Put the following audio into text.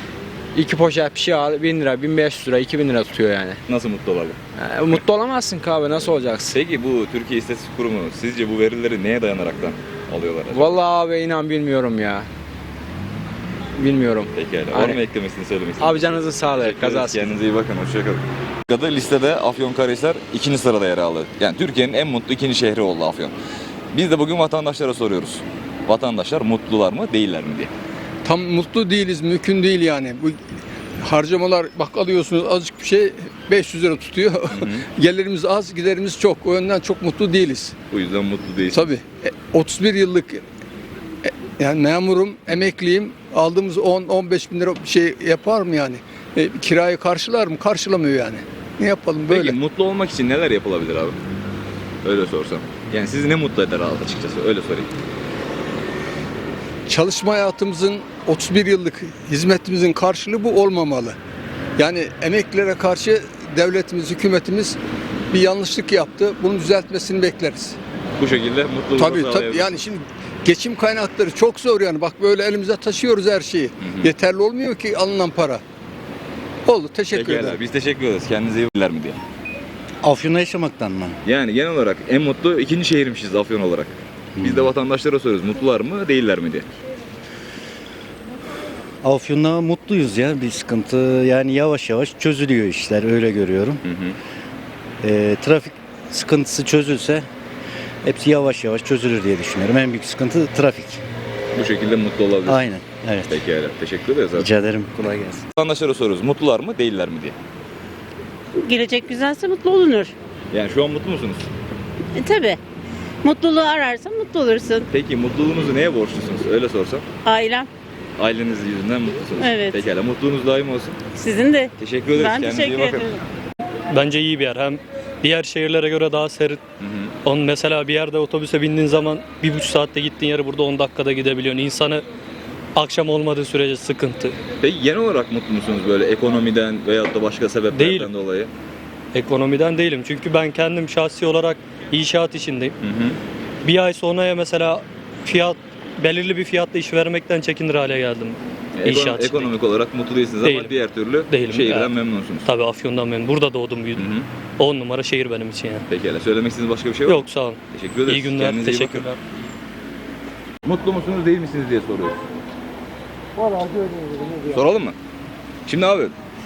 İki poşet bir şey al 1000 lira, 1500 lira, 2000 lira tutuyor yani. Nasıl mutlu olalım? Yani mutlu olamazsın ki abi nasıl olacaksın? Peki bu Türkiye İstatistik Kurumu sizce bu verileri neye dayanaraktan alıyorlar? acaba? Vallahi abi inan bilmiyorum ya. Bilmiyorum. Pekala. Var Hani- mı eklemek istediğiniz söylemek? Abi canınızı sağlık, Teşekkür ederiz. kazası. Kendinize iyi bakın. Hoşçakalın. Kadı listede Afyonkarahisar ikinci sırada yer aldı. Yani Türkiye'nin en mutlu ikinci şehri oldu Afyon. Biz de bugün vatandaşlara soruyoruz. Vatandaşlar mutlular mı değiller mi diye. Tam mutlu değiliz, mümkün değil yani. Bu harcamalar bak alıyorsunuz azıcık bir şey 500 lira tutuyor. Gelirimiz az, giderimiz çok. O yönden çok mutlu değiliz. Bu yüzden mutlu değiliz. Tabii. e, 31 yıllık e, yani memurum, emekliyim. Aldığımız 10-15 bin lira bir şey yapar mı yani? E, kirayı karşılar mı? Karşılamıyor yani. Ne yapalım böyle? Peki mutlu olmak için neler yapılabilir abi? Öyle sorsam. Yani sizi ne mutlu eder abi açıkçası öyle sorayım. çalışma hayatımızın 31 yıllık hizmetimizin karşılığı bu olmamalı. Yani emeklilere karşı devletimiz, hükümetimiz bir yanlışlık yaptı. Bunu düzeltmesini bekleriz. Bu şekilde mutluluğu Tabii tabii yani şimdi geçim kaynakları çok zor yani. Bak böyle elimize taşıyoruz her şeyi. Yeterli olmuyor ki alınan para. Oldu. Teşekkür Pekala, ederim. biz teşekkür ederiz. Kendinize iyi bakın mi diye. Afyon'da yaşamaktan mı? Yani genel olarak en mutlu ikinci şehirmişiz Afyon olarak. Biz de vatandaşlara soruyoruz. Mutlular mı değiller mi diye. Afyon'da mutluyuz ya. Bir sıkıntı yani yavaş yavaş çözülüyor işler öyle görüyorum. Hı hı. Ee, trafik sıkıntısı çözülse hepsi yavaş yavaş çözülür diye düşünüyorum. En büyük sıkıntı trafik. Bu şekilde mutlu olabilir. Aynen. Evet. Peki öyle. Teşekkür ederiz abi. Rica ederim. Kolay gelsin. Vatandaşlara soruyoruz. Mutlular mı değiller mi diye. Gelecek güzelse mutlu olunur. Yani şu an mutlu musunuz? E, tabii. Mutluluğu ararsan mutlu olursun. Peki mutluluğunuzu neye borçlusunuz? Öyle sorsam. Ailem. Aileniz yüzünden mutlusunuz. Evet. Pekala. Mutluluğunuz daim olsun. Sizin de. Teşekkür ederiz. Ben Kendinize iyi teşekkür bakın. ederim. Bence iyi bir yer. Hem diğer şehirlere göre daha serin. Hı hı. On mesela bir yerde otobüse bindiğin zaman bir buçuk saatte gittiğin yere burada 10 dakikada gidebiliyorsun. İnsanı akşam olmadığı sürece sıkıntı. Peki genel olarak mutlu musunuz böyle ekonomiden veyahut da başka sebeplerden Değilim. dolayı? Ekonomiden değilim. Çünkü ben kendim şahsi olarak inşaat işindeyim. Hı hı. Bir ay sonraya mesela fiyat belirli bir fiyatla iş vermekten çekinir hale geldim. Ekonomik olarak mutlu değilsiniz ama Değilim. diğer türlü Değilim, şehirden evet. memnunsunuz. Tabii Afyon'dan memnun. Burada doğdum büyüdüm. hı. 10 numara şehir benim için yani. Pekala. Söylemek istediğiniz başka bir şey var mı? Yok sağ olun. Teşekkür ederiz. İyi günler. Kendinize iyi bakın. Teşekkürler. Mutlu musunuz değil misiniz diye soruyoruz. Soralım mı? Şimdi abi